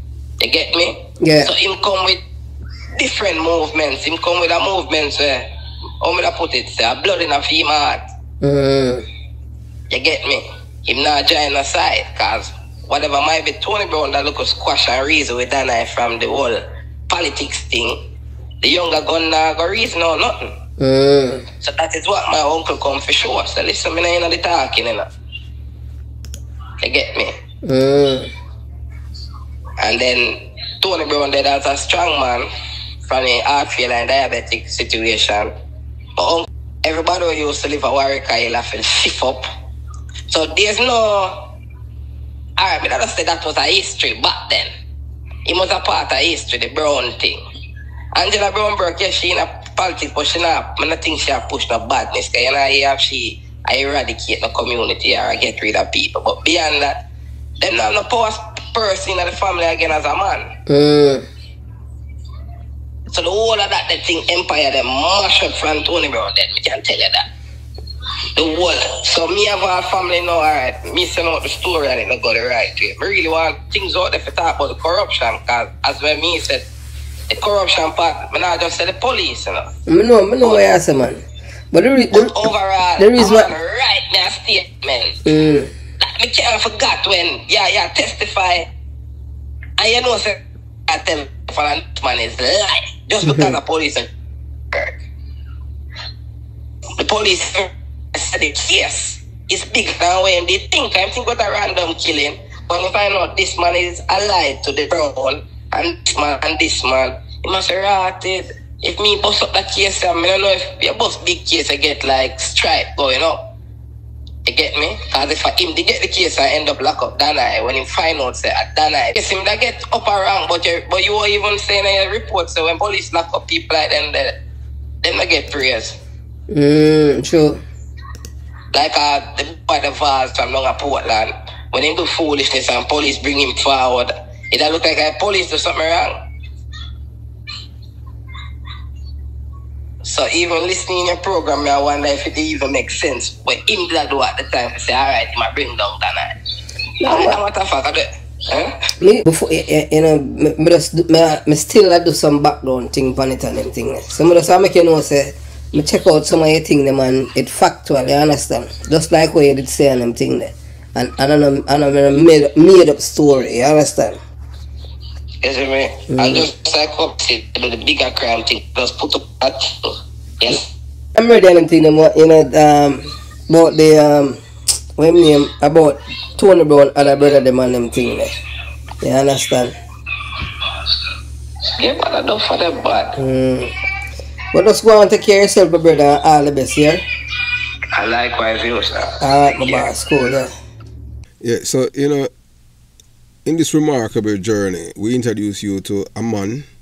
You get me? Yeah. So him come with different movements. Him come with a movement where, how me da put it, say, a blood in a female heart. Mm. You get me? Him not join the side, cause whatever might be Tony Brown that look a squash and reason with that Danai from the whole politics thing. The younger gun now go reason or nothing. Mm. So that is what my uncle come for sure. So listen, me not in the talking, you know. You get me? Mm. And then Tony Brown there as a strong man from the heart failure and diabetic situation. But everybody who used to live at Wareika Hill have to shift up. So there's no alright, but I just say that was a history back then. It was a part of history, the Brown thing. Angela Brown Burke, yeah, she in a politics, but she not, I think she have pushed no badness, because you know, have she I eradicate the community or I get rid of people. But beyond that, them not no power person in the family again as a man. Mm. So the whole of that, the thing, empire, them mash up from Tony Brown, then we can tell you that. The whole. So me have a family now, alright, me send out the story and it not go the right way. I really want things out there to talk about the corruption, because as when me said, the corruption part, I not just say the police, you know. I know, I know what you say, man. But the, re- But the, overall, the reason I'm why- right now statement. mm. Like, me can't forget when, yeah, yeah, testify. And you know, say, I tell for that man is lie. Just because the police are The police said the case is big than when they think. I think about a random killing. When you find out this man is allied to the brown and this man and this man, he must have ratted. If me bust up that case, I, mean, I don't know if you bust big case, I get like stripe going up. You get me? Because if I, him they get the case I end up lock up Danai, when him find out say at Danai, yes, him that get up around, but you but you were even saying in your report, so when police lock up people like them, they, them not get praise. Mm, true. Like uh, the boy the vase from at Portland, when him do foolishness and police bring him forward, it don't look like I police or something wrong. So even listening in your program, I wonder if it even makes sense. But him did do at the time, I say, all right, I bring down that night. No, but- what the fuck they? Huh? Me before you, you know, me, me just me, me still I do some background thing on it and them thing. So me just I make you know say me check out some of your thing them and it factual, you understand? Just like what you did say on them thing there. And and I know and I made made up story, you understand? You see me? I just like up to the bigger crime thing. Just put up that. Yes. I'm ready on them thing them you know um about the um what him name about Tony Brown other brother them and them thing there. You understand? Yeah, but I don't for them bad. Mm. But just go and take care of yourself, my brother, and all the best, yeah? I likewise you, sir. Alright, my boss, cool, yeah. Yeah, so you know, in this remarkable journey, we introduce you to a man